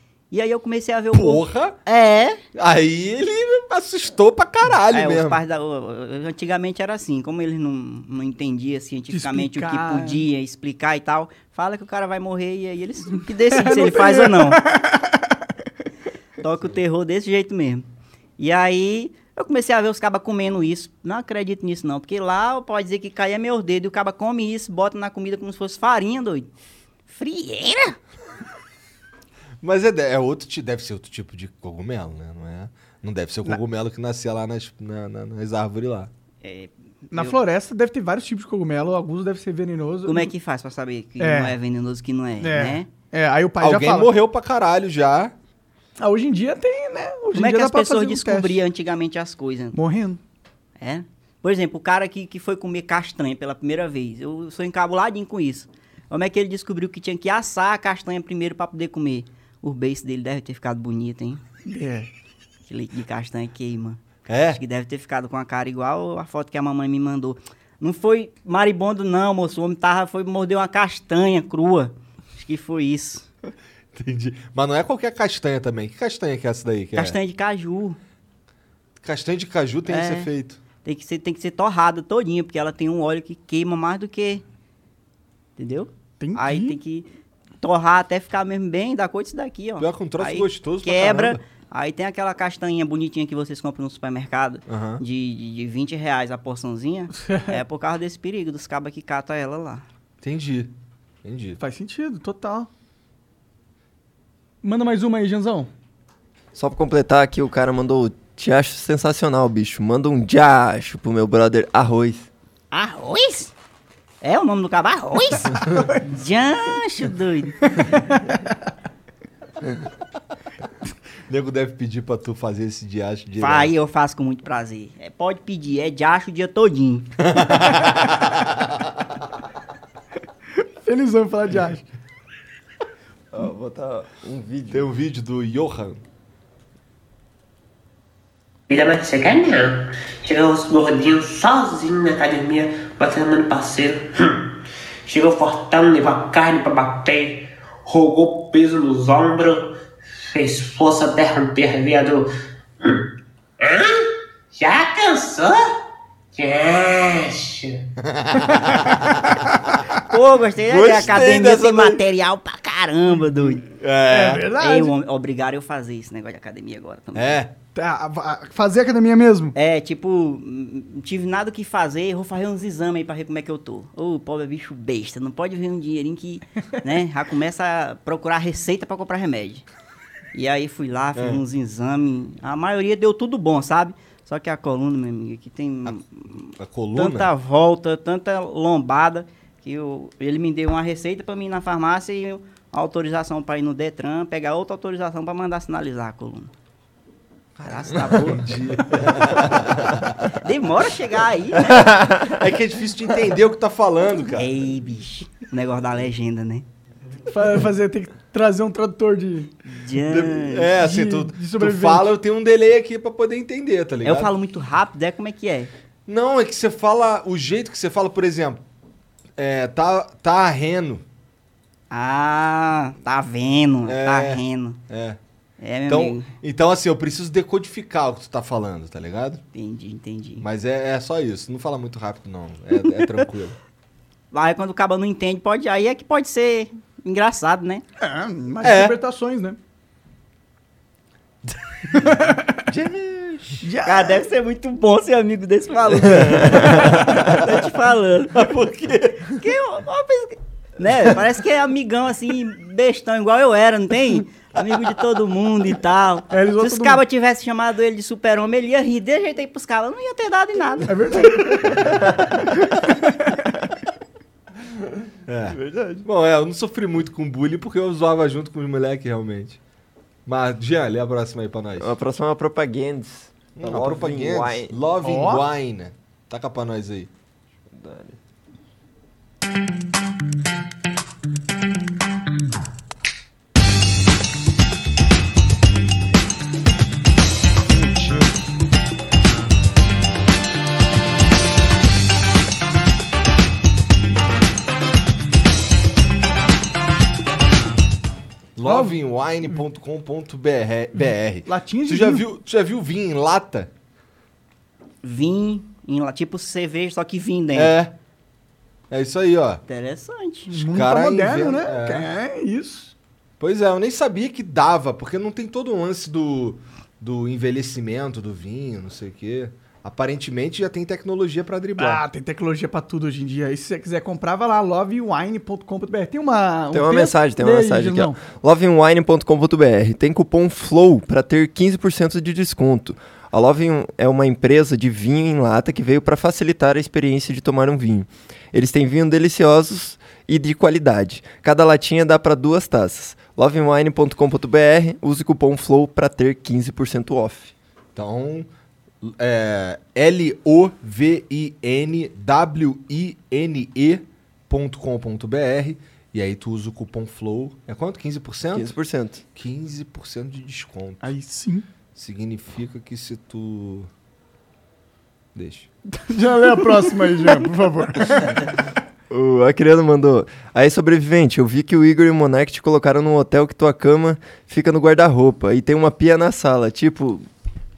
E aí eu comecei a ver o povo... Porra! Eh? É, Aí ele assustou pra caralho é, os mesmo. pais da- o- o- antigamente era assim, como eles não, não entendiam cientificamente o que explicar. podia explicar e tal, fala que o cara vai morrer e aí eles que decidem se ele tem faz ou não. Toca o terror desse jeito mesmo. E aí eu comecei a ver os cabas comendo isso. Não acredito nisso não, porque lá pode dizer que cai é meu dedo e o caba come isso, bota na comida como se fosse farinha, doido. Frieira? Mas é, de- é outro, ti- deve ser outro tipo de cogumelo, né? Não, é, não deve ser o cogumelo que nascia lá nas, na- na- nas árvores lá. É, Na eu- floresta deve ter vários tipos de cogumelo. Alguns devem ser venenosos. Como é que faz pra saber que É. não é venenoso, que não é, É. né? É, aí o pai Alguém já fala. morreu pra caralho já. Ah, hoje em dia tem, né? Hoje Como em é dia que dá as pra pessoas fazer um teste. descobriam antigamente as coisas? Morrendo. É? Por exemplo, o cara que, que foi comer castanha pela primeira vez. Eu sou encabuladinho com isso. Como é que ele descobriu que tinha que assar a castanha primeiro pra poder comer? O beijo dele deve ter ficado bonito, hein? É. Que leite de castanha queima. É? Acho que deve ter ficado com a cara igual a foto que a mamãe me mandou. Não foi maribondo, não, moço. O homem tava, foi, mordeu uma castanha crua. Acho que foi isso. Entendi. Mas não é qualquer castanha também. Que castanha que é essa daí? Que é? Castanha de caju. Castanha de caju tem É. esse efeito. Tem que, ser, tem que ser torrada todinha, porque ela tem um óleo que queima mais do que. Entendeu? Entendi. Uhum. Aí tem que torrar até ficar mesmo bem da cor disso daqui, ó. Pior que um troço Aí gostoso pra Quebra, caramba. Aí tem aquela castanha bonitinha que vocês compram no supermercado Aham. de, de, de 20 reais a porçãozinha. é por causa desse perigo, dos cabas que catam ela lá. Entendi. Entendi. Faz sentido, total. Manda mais uma aí, Janzão. Só pra completar aqui, o cara mandou. Te acho sensacional, bicho. Manda um diacho pro meu brother Arroz. Arroz? É o nome do cabo? Arroz? Jancho, doido. O nego deve pedir pra tu fazer esse diacho direto. Aí eu faço com muito prazer. É, pode pedir, é diacho o dia todinho. Felizão em falar É. de arte. Ó, vou botar um vídeo. Tem um vídeo do Johan. Vida vai ser ganhar. Chega os gordinhos sozinhos na academia, batendo no parceiro. Hum. Chegou fortão, levou a carne pra bater, rogou peso nos ombros, fez força até romper, viado. Hum. Hã? Já cansou? Cacho. Pô, gostei, né? Gostei A academia dessa tem daí. material pra caramba, doido. É. verdade. Eu, obrigaram eu a fazer esse negócio de academia agora também. É. Tá, va- fazer academia mesmo. É, tipo, hum, não tive nada o que fazer, vou fazer uns exames aí pra ver como é que eu tô. Ô, pobre bicho besta, não pode ver um dinheirinho que, né, já começa a procurar receita pra comprar remédio. E aí fui lá, fiz uns exames, a maioria deu tudo bom, sabe? Só que a coluna, meu amigo, aqui tem um A coluna. tanta volta, tanta lombada, que eu- ele me deu uma receita pra mim ir na farmácia e eu- autorização pra ir no Detran, pegar outra autorização pra mandar sinalizar a coluna. Caraca, tá boa. Demora chegar aí, né? É que é difícil de entender o que tá falando, cara. Ei, bicho. O negócio da legenda, né? Fa- Fazer, tem que trazer um tradutor de. Jan. É, assim, tu, De- de tu sobrevivente. fala, eu tenho um delay aqui pra poder entender, tá ligado? Eu falo muito rápido, é como é que é? Não, é que você fala, o jeito que você fala, por exemplo, é, tá, tá arreno. Ah, tá vendo, É. tá vendo. É. É, meu Então, amigo. então, assim, eu preciso decodificar o que tu tá falando, tá ligado? Entendi, entendi. Mas é, é só isso. Não fala muito rápido, não. É, é tranquilo. Aí quando o caba não entende, pode. Aí é que pode ser engraçado, né? É, mais É. interpretações, né? Cara, deve ser muito bom ser amigo desse maluco. É. Tô te falando. Por quê? Porque eu, eu penso que- né? Parece que é amigão assim, bestão, igual eu era, não tem? Amigo de todo mundo e tal. É, ele zoa Se os todo cabas tivessem chamado ele de super-homem, ele ia rir de jeito aí pros cabas, não ia ter dado em nada. É verdade. É. Verdade. Bom, é, eu não sofri muito com bullying porque eu zoava junto com os moleques, realmente. Mas, Jean, lê a próxima aí pra nós. A próxima é uma propagandas. Não, Tá Loving Hum, propaganda. Wine. Loving Ó. Wine. Taca pra nós aí. lovingwine.com.br Latinha de tu já vinho. viu, tu já viu vinho em lata? Vim, em lá, tipo cerveja, só que vim dentro. É. É isso aí, ó. Interessante. Muito cara moderno, inventa- né? É, isso. Pois é, eu nem sabia que dava, porque não tem todo o lance do, do envelhecimento do vinho, não sei o quê. Aparentemente já tem tecnologia pra driblar. Ah, tem tecnologia pra tudo hoje em dia. E se você quiser comprar, vai lá, lovewine.com.br. Tem uma. um Tem uma texto? mensagem, tem uma Lê aí, mensagem aqui, ó. Janzão. Lovingwine.com.br. Tem cupom FLOW para ter 15% de desconto. A Loving é uma empresa de vinho em lata que veio para facilitar a experiência de tomar um vinho. Eles têm vinho deliciosos e de qualidade. Cada latinha dá para duas taças. Lovingwine.com.br, use cupom FLOW para ter 15% off. Então, é, L-O-V-I-N-W-I-N-E.com.br e aí tu usa o cupom FLOW. É quanto? 15%? 15%. 15% de desconto. Aí sim. Significa que se tu... Deixa. Já lê a próxima aí, Jean, por favor. O Acriano mandou. Aí, sobrevivente, eu vi que o Igor e o Monark te colocaram num hotel que tua cama fica no guarda-roupa e tem uma pia na sala. Tipo,